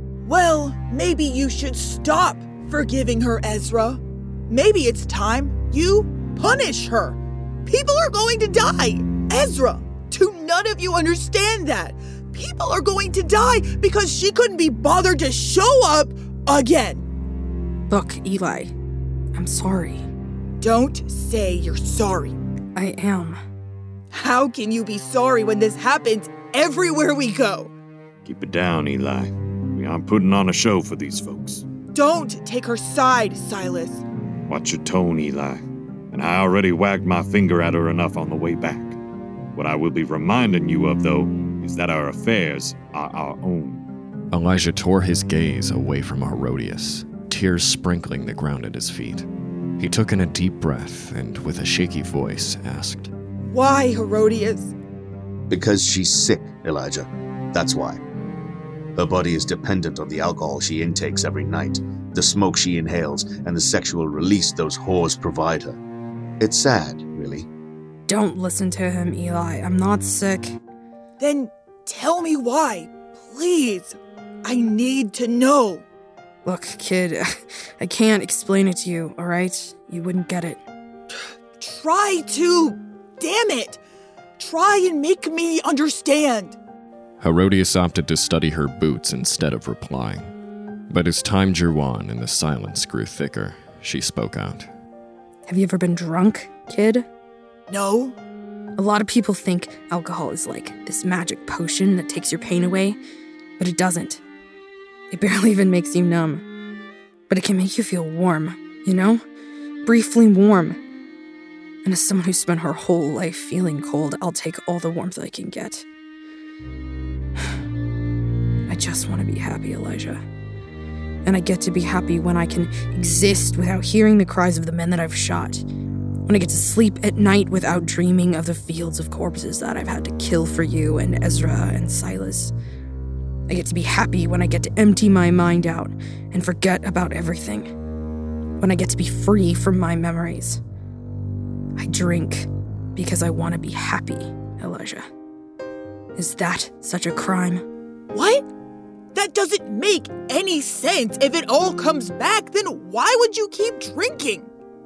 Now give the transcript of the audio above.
Well, maybe you should stop forgiving her, Ezra. Maybe it's time you punish her. People are going to die. Ezra, do none of you understand that? People are going to die because she couldn't be bothered to show up again. Look, Eli, I'm sorry. Don't say you're sorry. I am. How can you be sorry when this happens everywhere we go? Keep it down, Eli. We aren't putting on a show for these folks. Don't take her side, Silas. Watch your tone, Eli. And I already wagged my finger at her enough on the way back. What I will be reminding you of, though, is that our affairs are our own. Elijah tore his gaze away from Herodias, tears sprinkling the ground at his feet. He took in a deep breath and, with a shaky voice, asked, Why, Herodias? Because she's sick, Elijah. That's why. Her body is dependent on the alcohol she intakes every night, the smoke she inhales, and the sexual release those whores provide her. It's sad, really. Don't listen to him, Eli. I'm not sick. Then tell me why, please. I need to know. Look, kid, I can't explain it to you, alright? You wouldn't get it. Try to. Damn it. Try and make me understand. Herodias opted to study her boots instead of replying. But as time drew on and the silence grew thicker, she spoke out. Have you ever been drunk, kid? No? A lot of people think alcohol is like this magic potion that takes your pain away, but it doesn't. It barely even makes you numb. But it can make you feel warm, you know? briefly warm. And as someone who spent her whole life feeling cold, I'll take all the warmth I can get. I just want to be happy, Elijah. And I get to be happy when I can exist without hearing the cries of the men that I've shot. When I get to sleep at night without dreaming of the fields of corpses that I've had to kill for you and Ezra and Silas. I get to be happy when I get to empty my mind out and forget about everything. When I get to be free from my memories. I drink because I want to be happy, Elijah. Is that such a crime? What? That doesn't make any sense. If it all comes back, then why would you keep drinking?